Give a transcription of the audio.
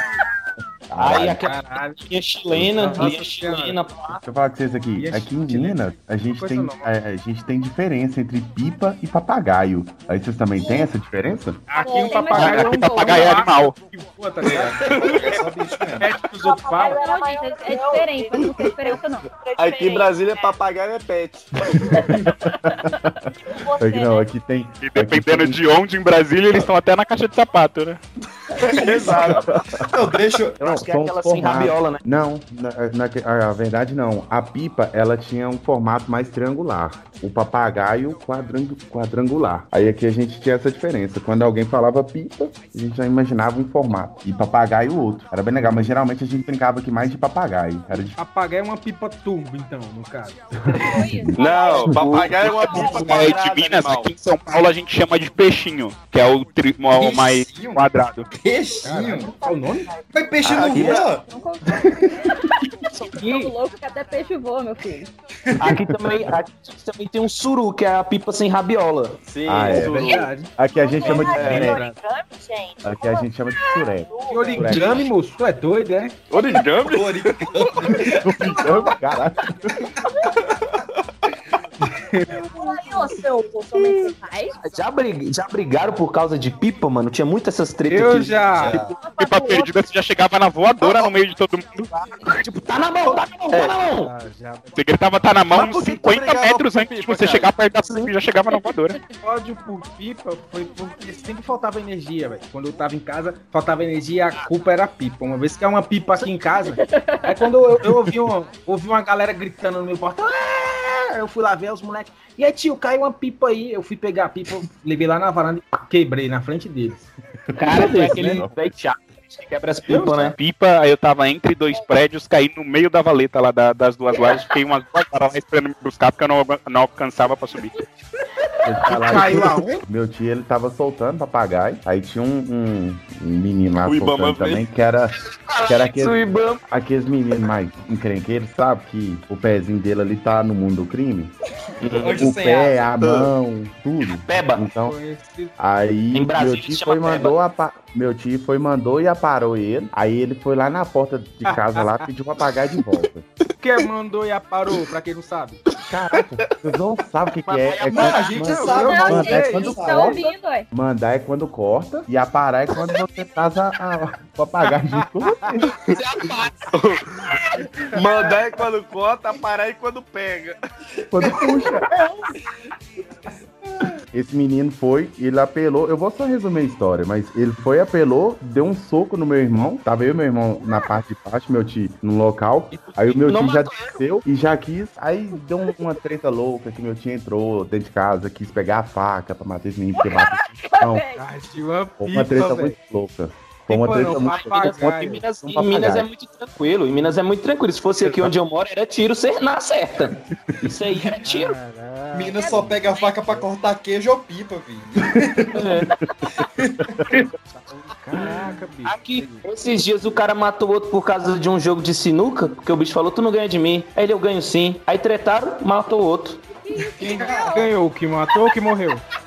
Aí Caralho. aquela linha chilena, linha chilena. Deixa eu falar com vocês aqui. Aqui em? Minas, a gente, tem, é, a gente tem diferença entre pipa e papagaio. Aí vocês também têm essa diferença? Aqui Tem, um papagaio é um Aqui papagaio é animal. tá? É que os outros falam. É, é diferente, mas não tem diferença não. Aqui em Brasília, papagaio é pet. Você, Aqui não, né? aqui tem. E dependendo de onde em Brasília, eles estão até na caixa de sapato, né? Exato. Não, deixa eu... Que é aquela sem formatos. rabiola, né? Não, na, na- a verdade não. A pipa, ela tinha um formato mais triangular. O papagaio, quadrangu- quadrangular. Aí aqui a gente tinha essa diferença. Quando alguém falava pipa, a gente já imaginava um formato. E papagaio, outro. Era bem legal, mas geralmente a gente brincava aqui mais de papagaio. Era de Papagaio é uma pipa turbo, então, no caso. Não, papagaio é uma pipa É, quadrada, de Minas, animal. aqui em São Paulo a gente chama de peixinho, que é o, tri, o mais Peixinho? quadrado. Peixinho? Qual o nome? Mas peixe não Aqui é- voa? Não consigo. Tô louco que até peixe voa, meu filho. Aqui também, aqui também tem um suru, que é a pipa sem rabiola. Sim, Ah, é suru. Verdade. Aqui a gente chama de Aquele suré. origami. Aqui a gente chama de suré. Que origami, moço? Tu é doido, é? Origami? Caralho. Aí, ô, seu, seu mensagem. Já, brig, já brigaram por causa de pipa, mano? Tinha muitas essas tretas Eu aqui. já. Pipa perdida, você já chegava na voadora no meio de todo mundo. Tipo, tá na mão, tá na mão, tá na mão. Ah. Você gritava tá na mão Mas uns por que que 50 brigava metros antes de você chegar perto da pipa e já chegava na voadora. ódio por pipa foi porque sempre faltava energia, velho. Quando eu tava em casa, faltava energia e a culpa era a pipa. Uma vez que é uma pipa aqui em casa, aí quando eu, eu ouvi, uma, ouvi uma galera gritando no meu portão, Eu fui lá ver os moleques. E aí, tio, caiu uma pipa aí. Eu fui pegar a pipa, levei lá na varanda e quebrei na frente deles. Cara, Né? aquele velho chato que quebra as pipas, né? Pipa, aí eu tava entre dois prédios, caí no meio da valeta lá da- das duas lajes, fiquei umas duas horas lá esperando me buscar porque eu não, não alcançava pra subir. Caiu? Meu tio, ele tava soltando papagaio. Aí tinha um, um, um menino lá O soltando também, que era, que era aquele, Suibam. aqueles meninos mais encrenqueiros, sabe? Que o pezinho dele ali tá no mundo do crime. Anjo o pé, a mão, tudo. Peba. Então, aí meu tio foi e mandou apa- meu tio foi e mandou e aparou ele. Aí ele foi lá na porta de casa lá pediu papagaio de volta. que mandou e aparou, pra quem não sabe. Caraca, vocês não sabem o que, que é. é Mano, a gente manda- sabe. eu Não, não Manda é sei. quando Tá corta. ouvindo, ué? Mandar é quando corta e aparar é quando você traz a, a, o papagaio junto com você. Mandar é quando corta, parar é quando pega. Quando puxa. Esse menino foi, ele apelou. Eu vou só resumir a história, mas ele foi, apelou, deu um soco no meu irmão. Tava eu e meu irmão na parte de baixo, meu tio no local. Aí o meu Não tio já desceu e já quis. Aí deu um- uma treta louca que meu tio entrou dentro de casa, quis pegar a faca pra matar esse menino, porque bateu tinha uma treta muito louca. Não, muito Minas, em Minas é muito tranquilo. Em Minas é muito tranquilo. Se fosse aqui onde eu moro, era tiro ser na certa. Isso aí era tiro. Mina só pega a faca pra cortar queijo ou pipa, filho. Caraca, bicho. Aqui, esses dias o cara matou o outro por causa de um jogo de sinuca, porque o bicho falou, tu não ganha de mim. Aí ele, eu ganho sim. Aí tretaram, matou o outro. Quem ganhou? O que matou ou o que morreu?